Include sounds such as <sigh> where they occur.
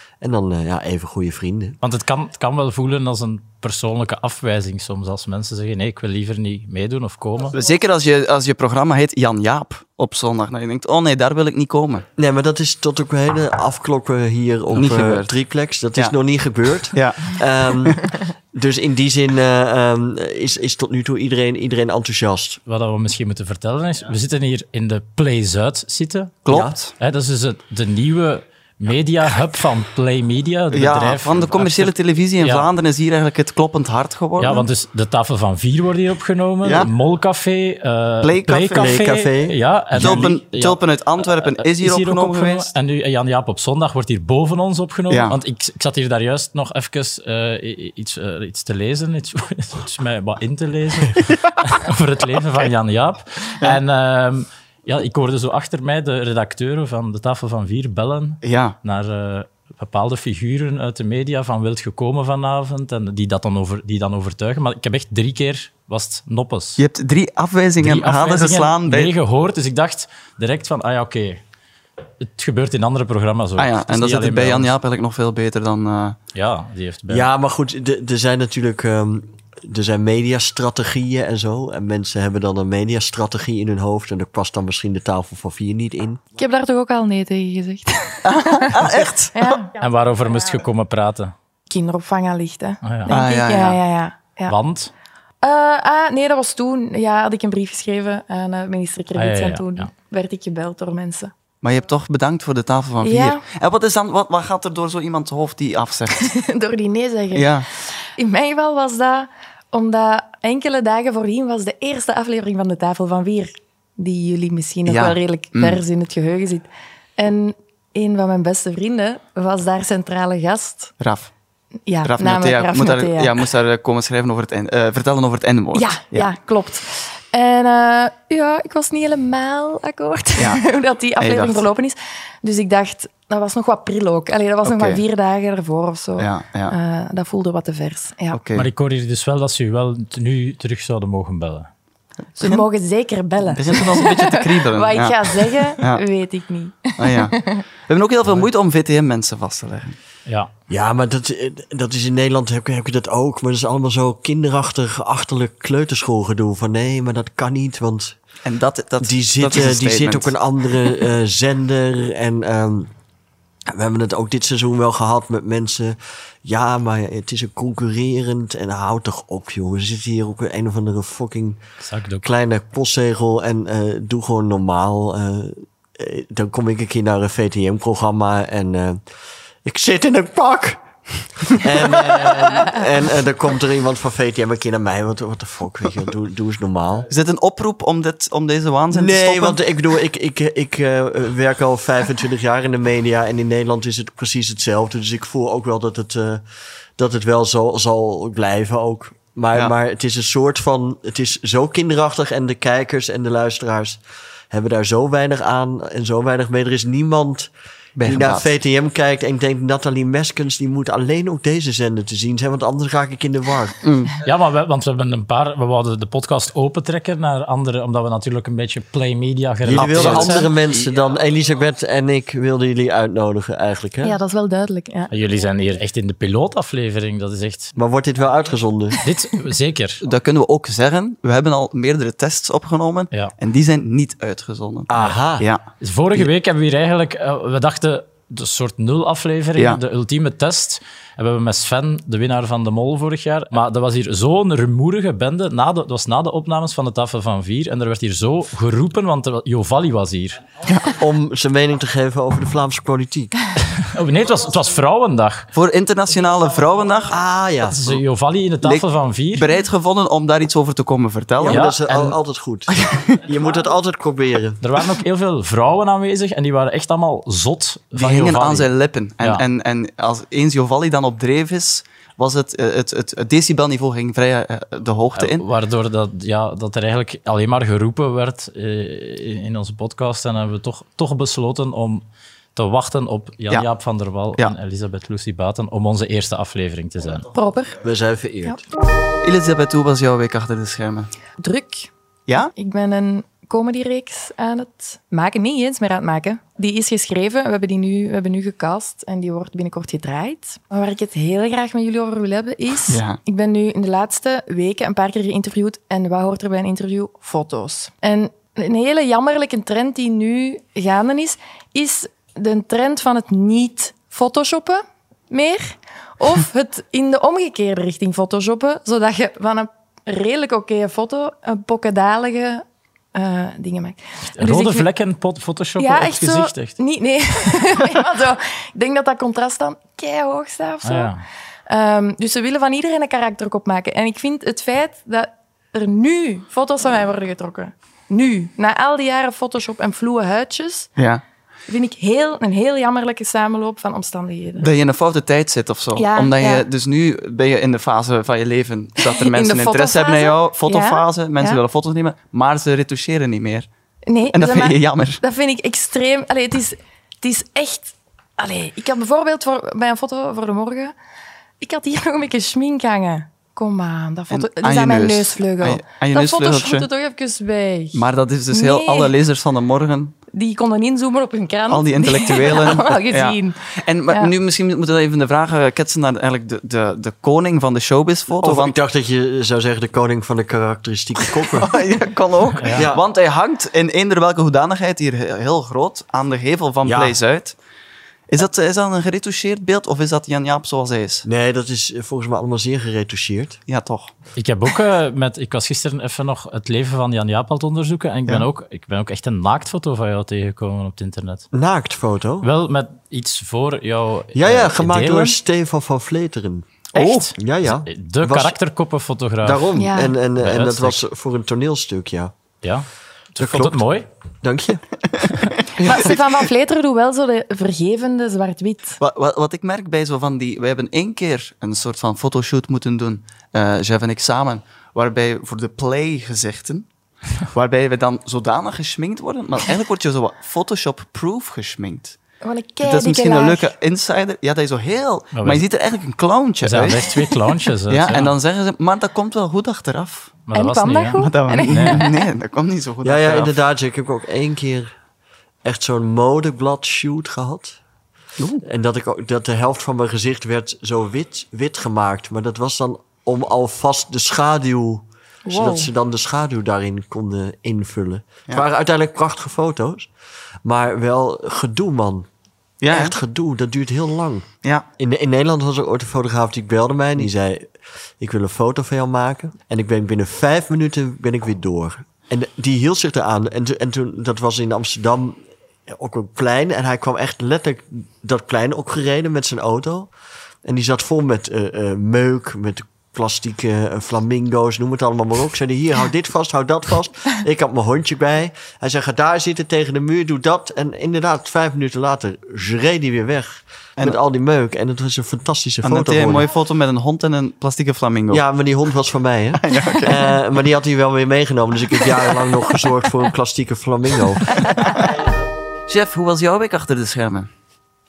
En dan, eh, ja, even goede vrienden. Want het kan, het kan wel voelen als een persoonlijke afwijzing soms. Als mensen zeggen, nee, ik wil liever niet meedoen of komen. Zeker als je, als je programma heet Jan Jaap op zondag. Dan denk je, oh nee, daar wil ik niet komen. Nee, maar dat is tot ook hele afklokken hier op Niet eh gebeurd. Triplex. Dat is Ja. nog niet gebeurd. Ja. Ehm, dus in die zin eh, ehm, is, is tot nu toe iedereen, iedereen enthousiast. Wat dat we misschien moeten vertellen is, we zitten hier in de Play Zuid zitten. Klopt. Hè, dat is dus het- de nieuwe media hub van Play Media. Het Ja, bedrijf van de commerciële achter- televisie in Ja. Vlaanderen is hier eigenlijk het kloppend hart geworden. Ja, want dus de tafel van vier wordt hier opgenomen. Ja. Molcafé, eh, Playcafé. Playcafé. Ja, en Tulpen, ja, Eh, Tulpen uit Antwerpen is hier ook opgenomen geweest. En nu eh, Jan Jaap op zondag wordt hier boven ons opgenomen. Ja. Want ik, ik zat hier daar juist nog even eh, i- i- iets, eh, iets te lezen, iets, <laughs> iets mij wat in te <laughs> lezen over het leven van Jan Jaap. En ehm, ja, ik hoorde zo achter mij de redacteuren van de tafel van vier bellen Ja. naar eh, bepaalde figuren uit de media van wilt gekomen vanavond en die dat dan, over, die dan overtuigen. Maar ik heb echt drie keer was het noppes. Je hebt drie afwijzingen, Drie halen afwijzingen, geslaan bij... nee gehoord, dus ik dacht direct van, ah ja, oké. Het gebeurt in andere programma's ook. Ah Het ja, is en niet dan zit het alleen bij Jan ons. Jaap eigenlijk nog veel beter dan... eh, Ja, die heeft bij... Ja, maar goed, de- er zijn natuurlijk ehm, er zijn mediastrategieën en zo. En mensen hebben dan een mediastrategie in hun hoofd. En daar past dan misschien de tafel van vier niet in. Ik heb daar toch ook al nee tegen gezegd. Ah, echt? Ja. En waarover moest je komen praten? <laughs> Kinderopvang allicht, hè. Ah ja. Denk Ah, ik. ja, ja, ja. ja, ja. ja, Want? Eh, ah, nee, dat was toen. Ja, had ik een brief geschreven aan eh, minister Krediet. Ah, ja, ja, En toen ja. werd ik gebeld door mensen. <laughs> Maar je hebt toch bedankt voor de tafel van vier. Ja. En wat, is dan, wat, wat gaat er door zo iemands hoofd die <laughs> afzegt? door die nee zeggen. ja. In mijn geval was dat omdat enkele dagen voordien was de eerste aflevering van de Tafel van Vier. Die jullie misschien nog Ja. Mm. wel redelijk vers in het geheugen zit. En een van mijn beste vrienden was daar centrale gast. Raf. Ja, Raf namelijk Natea Raf moet daar, Natea. ja, moest daar eh, komen schrijven over het N- eh, vertellen over het N-woord. Ja, ja. klopt. En eh, ja, ik was niet helemaal akkoord Ja. <laughs> hoe dat die aflevering dacht- verlopen is. Dus ik dacht, dat was nog wat pril ook. Allee, dat was nog Oké. maar vier dagen ervoor of zo. Ja, ja. Eh, dat voelde wat te vers. Ja. Oké. Maar ik hoor hier dus wel dat ze u wel t- nu terug zouden mogen bellen. Ze mogen <laughs> zeker bellen. Begint het al een beetje te kriebelen. Wat ik ja. ga zeggen, <laughs> Ja. weet ik niet. Ah, ja. We hebben ook heel veel moeite om VTM-mensen vast te leggen. Ja. Ja, maar dat, eh, dat is in Nederland heb, heb je dat ook. Maar dat is allemaal zo kinderachtig, achterlijk kleuterschoolgedoe. Van nee, maar dat kan niet, want En dat, dat, die dat zit, is een eh, die zit statement. op een <laughs> andere eh, zender. En ehm, we hebben het ook dit seizoen wel gehad met mensen. Ja, maar het is een concurrerend. En houd toch op, joh. We zitten hier ook een of andere fucking Zakdoek. kleine postzegel. En eh, doe gewoon normaal. Eh, eh, dan kom ik een keer naar een VTM-programma en eh, ik zit in een pak. <laughs> en eh, en eh, dan komt er iemand van VTM een keer naar mij. Wat de fuck, weet je, wel. doe, doe eens normaal. Is dit een oproep om, dit, om deze waanzin te Nee, stoppen? want ik bedoel, ik, ik, ik eh, werk al 25 jaar in de media en in Nederland is het precies hetzelfde. Dus ik voel ook wel dat het, eh, dat het wel zal, zal blijven ook. Maar, Ja. maar het is een soort van, het is zo kinderachtig en de kijkers en de luisteraars hebben daar zo weinig aan en zo weinig mee. Er is niemand Bij die gebaat. naar VTM kijkt en denkt... Nathalie Meskens, die moet alleen op deze zender te zien zijn... want anders raak ik in de war. Mm. Ja, maar we, want we hebben een paar... We wilden de podcast opentrekken naar andere... Omdat we natuurlijk een beetje play media Jullie gerelateerd wilden zijn. andere mensen dan Elisabeth en ik... wilden jullie uitnodigen eigenlijk, hè? Ja, dat is wel duidelijk. Ja. Jullie zijn hier echt in de pilootaflevering. Dat is echt... Maar wordt dit wel uitgezonden? Dit, zeker. Dat kunnen we ook zeggen. We hebben al meerdere tests opgenomen Ja. en die zijn niet uitgezonden. Aha. Ja. Dus vorige week hebben we hier eigenlijk, eh, we dachten, de soort nul aflevering, Ja. de ultieme test. En we hebben met Sven, de winnaar van de Mol vorig jaar. Maar dat was hier zo'n rumoerige bende. Na de, dat was na de opnames van de tafel van vier. En er werd hier zo geroepen, want er wa- Jovalli was hier. Om zijn mening te geven over de Vlaamse politiek. Oh, nee, het was, het was Vrouwendag. Voor Internationale Vrouwendag Ah ja. Dus eh, Jovalli in de tafel Leek- van vier. bereid gevonden om daar iets over te komen vertellen. Ja, maar dat is Ja, al- en- altijd <laughs> goed. Je moet het altijd proberen. Er waren ook heel veel vrouwen aanwezig en die waren echt allemaal zot Die van hingen Jovalli. aan zijn lippen. En, Ja. en, en als eens Jovalli dan op dreef is, was het, eh, het, het, het decibelniveau ging vrij eh, de hoogte in. Waardoor dat, ja, dat er eigenlijk alleen maar geroepen werd eh, in, in onze podcast. En hebben we toch, toch besloten om te wachten op Ja. Jan-Jaap van der Wal Ja. en Elisabeth Lucie Baten om onze eerste aflevering te zijn. Proper, We zijn vereerd. Elisabeth, hoe was jouw week achter de schermen? druk. Ja? Ik ben een comedyreeks aan het maken. Niet eens meer aan het maken. Die is geschreven. We hebben die nu, we hebben nu gecast en die wordt binnenkort gedraaid. Maar waar ik het heel graag met jullie over wil hebben is... Ja. Ik ben nu in de laatste weken een paar keer geïnterviewd. En wat hoort er bij een interview? Foto's. En een hele jammerlijke trend die nu gaande is, is de trend van het niet photoshoppen meer. Of het in de omgekeerde richting photoshoppen, zodat je van een redelijk oké foto een pokkendalige eh, dingen maakt. Dus ik Rode vind- vlekken, pot, Photoshop, eh, op het zo. gezicht echt. Niet, nee. <laughs> nee maar zo. Ik denk dat dat contrast dan keihoog staat of zo. Ah, ja. Ehm, dus ze willen van iedereen een karakterkop maken. En ik vind het feit dat er nu foto's van mij worden getrokken. Nu. Na al die jaren Photoshop en vloe huidjes. Ja. Vind ik heel, een heel jammerlijke samenloop van omstandigheden. Dat je in een foute tijd zit of zo. Ja, Omdat ja. je, dus nu ben je in de fase van je leven <laughs> dat er mensen de interesse hebben naar jou. fotofase? Ja. Fotofase, mensen Ja, willen foto's nemen, maar ze retoucheren niet meer. Nee, En dat ze vind je ma- jammer. Dat vind ik extreem. Allee, het, is, het is echt. Allee, ik had bijvoorbeeld voor, bij een foto voor de morgen. Ik had hier <laughs> nog een beetje schmink hangen. Kom aan, dat foto. En Dat aan is je aan mijn neus. neusvleugel. Aan je- aan je dat neusvleugeltje. foto schoot toch even weg. Maar dat is dus Nee. heel alle lezers van de morgen, Die konden inzoomen op hun krant. <laughs> al die intellectuelen. Die hadden we Ja. allemaal gezien. En maar Ja. nu misschien moeten we even de vraag eh, ketsen naar eigenlijk de, de, de koning van de showbiz-foto. Of ik Want dacht dat je zou zeggen de koning van de karakteristieke <laughs> <laughs> koppen. Ah, ja, kan ook. Ja. Want hij hangt in eender welke hoedanigheid hier he- heel groot aan de gevel van Ja. Play Zuid. Is dat, is dat een geretoucheerd beeld of is dat Jan Jaap zoals hij is? Nee, dat is eh, volgens mij allemaal zeer geretoucheerd. Ja, toch. Ik heb ook eh, met, ik was gisteren even nog het leven van Jan Jaap aan het onderzoeken. En ik ben, Ja. ook, ik ben ook echt een naaktfoto van jou tegengekomen op het internet. Naaktfoto. Wel met iets voor jou. Ja, ja, eh, gemaakt delen. door Stefan van Vleteren. Oh, Echt? Ja, ja. De Was- karakterkoppenfotograaf. Daarom. Ja. En, en, Bij eh, en dat uitstek. was voor een toneelstuk, ja. Ja. Ik vond klopt. het mooi. Dank je. Maar Stefan van Vleteren doet wel zo de vergevende zwart-wit. Wat, wat, wat ik merk bij zo van die... Wij hebben één keer een soort van fotoshoot moeten doen, eh Jeff en ik samen, waarbij voor de Play-gezichten, waarbij we dan zodanig geschminkt worden, maar eigenlijk word je zo wat Photoshop-proof geschminkt. Wat een Dat is keidikke misschien een laag. leuke insider. Ja, dat is zo heel... wij- Maar, je ziet er eigenlijk een clowntje Er zijn uit. echt twee clownsjes. hè. Ja, en dan zeggen ze, maar dat komt wel goed achteraf. Maar En was kwam niet, dat hè. Ah, goed? Dat we- nee. nee, dat eh, komt niet zo goed Ja, ja, achteraf. inderdaad. Ik heb ook één keer echt zo'n modeblad shoot gehad. En dat, ik ook, dat de helft van mijn gezicht werd zo wit, wit gemaakt. Maar dat was dan om alvast de schaduw... Zodat Wow. ze dan de schaduw daarin konden invullen. Het waren uiteindelijk prachtige foto's. Maar wel gedoe, man. Ja, Echt echt. gedoe. Dat duurt heel lang. Ja. In, in Nederland was er ooit een fotograaf die belde mij. En die zei, ik wil een foto van jou maken. En ik ben binnen vijf minuten ben ik weer door. En de- die hield zich eraan. En, to- en toen, dat was in Amsterdam ook een plein. En hij kwam echt letterlijk dat plein opgereden met zijn auto. En die zat vol met eh, eh, meuk, met plastieke eh, flamingo's, noem het allemaal maar op. Ik zei, hier, hou dit vast, hou dat <laughs> vast. Ik had mijn hondje bij. Hij zei, ga daar zitten tegen de muur, doe dat. En inderdaad, vijf minuten later reed hij weer weg En- met al die meuk. En het was een fantastische En dan foto heb je een geworden. mooie foto met een hond en een plastieke flamingo. Ja, maar die hond was van mij, <laughs> hè? Eh, maar die had hij wel weer meegenomen. Dus ik heb jarenlang <laughs> nog gezorgd voor een plastieke flamingo. Jeff, hoe was jouw week achter de schermen?